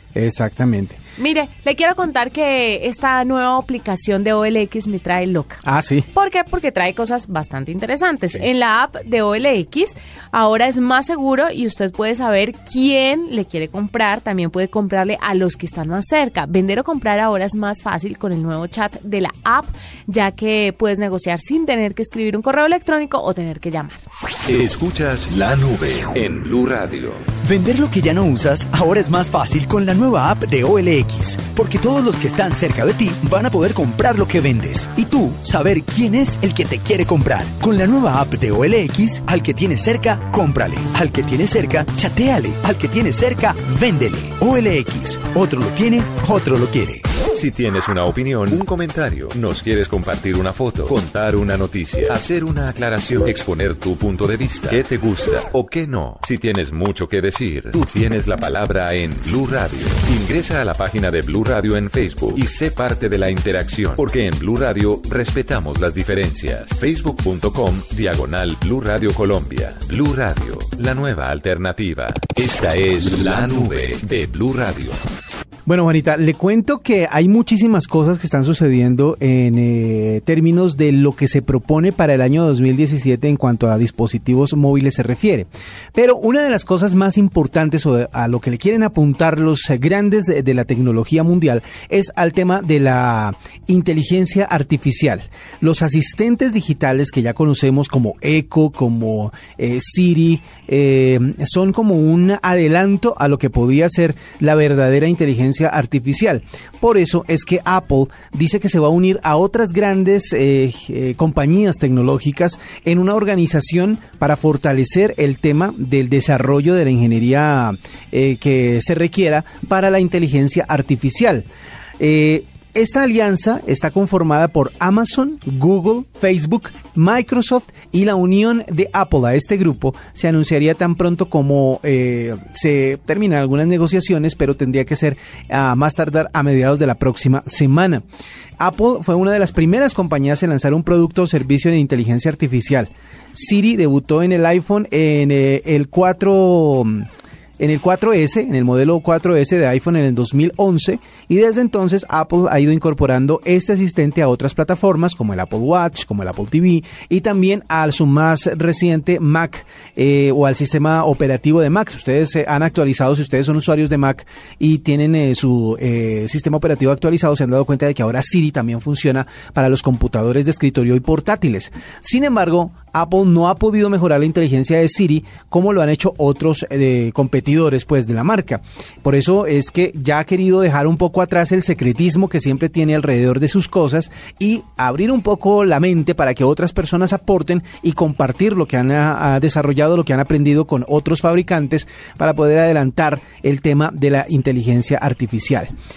Exactamente. Mire, le quiero contar que esta nueva aplicación de OLX me trae loca. Ah, sí. ¿Por qué? Porque trae cosas bastante interesantes. En la app de OLX ahora es más seguro y usted puede saber quién le quiere comprar. También puede comprarle a los que están más cerca. Vender o comprar ahora es más fácil con el nuevo chat de la app, ya que puedes negociar sin tener que escribir un correo electrónico o tener que llamar. Escuchas la nube en Blue Radio. Vender lo que ya no usas ahora es más fácil con la nueva app de OLX, porque todos los que están cerca de ti van a poder comprar lo que vendes y tú saber quién es el que te quiere comprar. Con la nueva app de OLX, al que tienes cerca, cómprale. Al que tienes cerca, chateale. Al que tienes cerca, véndele. OLX, otro lo tiene, otro lo quiere. Si tienes una opinión, un comentario, nos quieres compartir una foto, contar una noticia, hacer una aclaración, exponer tu punto de vista, qué te gusta o qué no. Si tienes mucho que decir, tú tienes la palabra en Blue Radio. Ingresa a la página de Blue Radio en Facebook y sé parte de la interacción, porque en Blue Radio respetamos las diferencias. Facebook.com diagonal Blue Radio Colombia. Blue Radio, la nueva alternativa. Esta es la nube de Blue Radio. Bueno, Juanita, le cuento que hay muchísimas cosas que están sucediendo en eh, términos de lo que se propone para el año 2017 en cuanto a dispositivos móviles se refiere. Pero una de las cosas más importantes o a lo que le quieren apuntar los grandes de, la tecnología mundial es al tema de la inteligencia artificial. Los asistentes digitales que ya conocemos como Echo, como eh, Siri, eh, son como un adelanto a lo que podría ser la verdadera inteligencia artificial. Por eso es que Apple dice que se va a unir a otras grandes eh, eh, compañías tecnológicas en una organización para fortalecer el tema del desarrollo de la ingeniería eh, que se requiera para la inteligencia artificial. Esta alianza está conformada por Amazon, Google, Facebook, Microsoft y la unión de Apple a este grupo se anunciaría tan pronto como eh, se terminan algunas negociaciones, pero tendría que ser a más tardar a mediados de la próxima semana. Apple fue una de las primeras compañías en lanzar un producto o servicio de inteligencia artificial. Siri debutó en el iPhone en eh, el 4 en el 4S, en el modelo 4S de iPhone en el 2011 y desde entonces Apple ha ido incorporando este asistente a otras plataformas como el Apple Watch, como el Apple TV y también a su más reciente Mac eh, o al sistema operativo de Mac. Ustedes se han actualizado, si ustedes son usuarios de Mac y tienen eh, su eh, sistema operativo actualizado, se han dado cuenta de que ahora Siri también funciona para los computadores de escritorio y portátiles. Sin embargo, Apple no ha podido mejorar la inteligencia de Siri como lo han hecho otros competidores pues de la marca. Por eso es que ya ha querido dejar un poco atrás el secretismo que siempre tiene alrededor de sus cosas y abrir un poco la mente para que otras personas aporten y compartir lo que han desarrollado, lo que han aprendido con otros fabricantes para poder adelantar el tema de la inteligencia artificial.